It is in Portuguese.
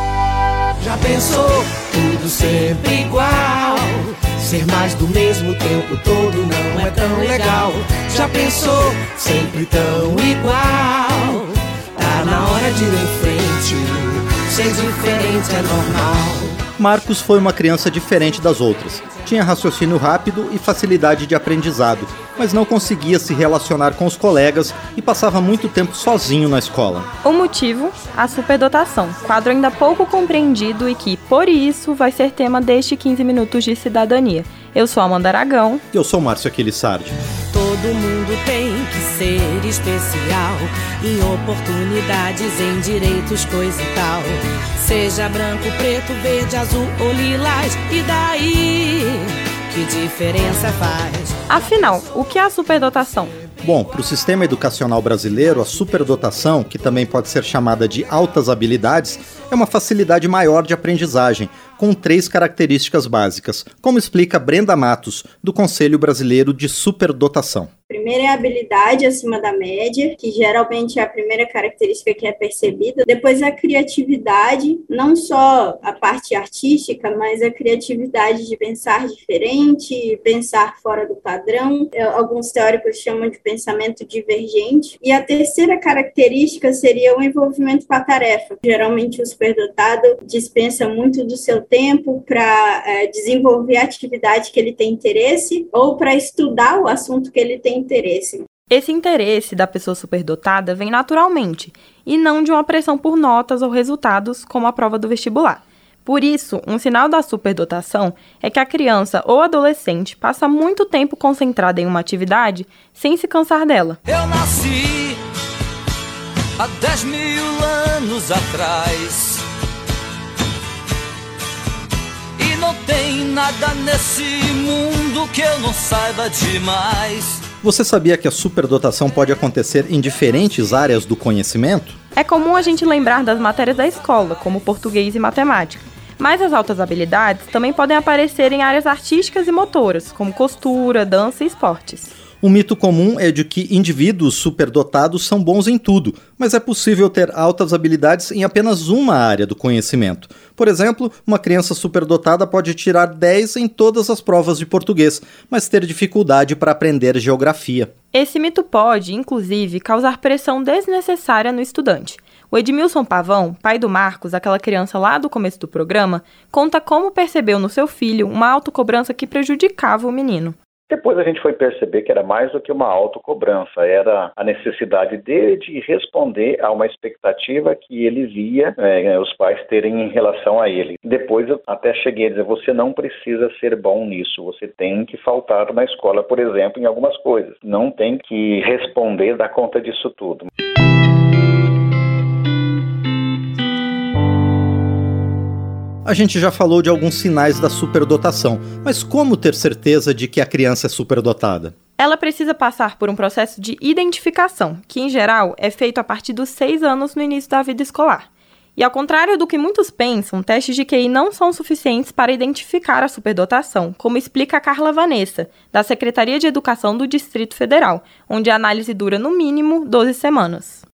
Já pensou tudo sempre igual? Ser mais do mesmo tempo todo não é tão legal. Já pensou sempre tão igual? Tá na hora de ir em frente. Ser diferente é normal. Marcos foi uma criança diferente das outras. Tinha raciocínio rápido e facilidade de aprendizado, mas não conseguia se relacionar com os colegas e passava muito tempo sozinho na escola. O motivo? A superdotação, quadro ainda pouco compreendido e que, por isso, vai ser tema deste 15 minutos de cidadania. Eu sou Amanda Aragão. E eu sou Márcio Aquilissardi. Todo mundo tem que ser especial em oportunidades, em direitos, coisa e tal. Seja branco, preto, verde, azul ou lilás, e daí? Que diferença faz? Afinal, o que é a superdotação? Bom, para o sistema educacional brasileiro, a superdotação, que também pode ser chamada de altas habilidades, é uma facilidade maior de aprendizagem, com três características básicas, como explica Brenda Matos, do Conselho Brasileiro de Superdotação. Primeiro é a habilidade acima da média, que geralmente é a primeira característica que é percebida. Depois a criatividade, não só a parte artística, mas a criatividade de pensar diferente, pensar fora do padrão. Alguns teóricos chamam de pensamento divergente. E a terceira característica seria o envolvimento com a tarefa. Geralmente o superdotado dispensa muito do seu tempo para é, desenvolver a atividade que ele tem interesse ou para estudar o assunto que ele tem interesse. Esse interesse da pessoa superdotada vem naturalmente e não de uma pressão por notas ou resultados, como a prova do vestibular. Por isso, um sinal da superdotação é que a criança ou adolescente passa muito tempo concentrada em uma atividade sem se cansar dela. Eu nasci há 10 mil anos atrás. E não tem nada nesse mundo que eu não saiba demais. Você sabia que a superdotação pode acontecer em diferentes áreas do conhecimento? É comum a gente lembrar das matérias da escola, como português e matemática. Mas as altas habilidades também podem aparecer em áreas artísticas e motoras, como costura, dança e esportes. O mito comum é de que indivíduos superdotados são bons em tudo, mas é possível ter altas habilidades em apenas uma área do conhecimento. Por exemplo, uma criança superdotada pode tirar 10 em todas as provas de português, mas ter dificuldade para aprender geografia. Esse mito pode, inclusive, causar pressão desnecessária no estudante. O Edmilson Pavão, pai do Marcos, aquela criança lá do começo do programa, conta como percebeu no seu filho uma autocobrança que prejudicava o menino. Depois a gente foi perceber que era mais do que uma autocobrança, era a necessidade dele de responder a uma expectativa que ele via é, os pais terem em relação a ele. Depois eu até cheguei a dizer: você não precisa ser bom nisso, você tem que faltar na escola, por exemplo, em algumas coisas. Não tem que responder, dar conta disso tudo. A gente já falou de alguns sinais da superdotação, mas como ter certeza de que a criança é superdotada? Ela precisa passar por um processo de identificação, que em geral é feito a partir dos seis anos no início da vida escolar. E ao contrário do que muitos pensam, testes de QI não são suficientes para identificar a superdotação, como explica Carla Vanessa, da Secretaria de Educação do Distrito Federal, onde a análise dura no mínimo 12 semanas.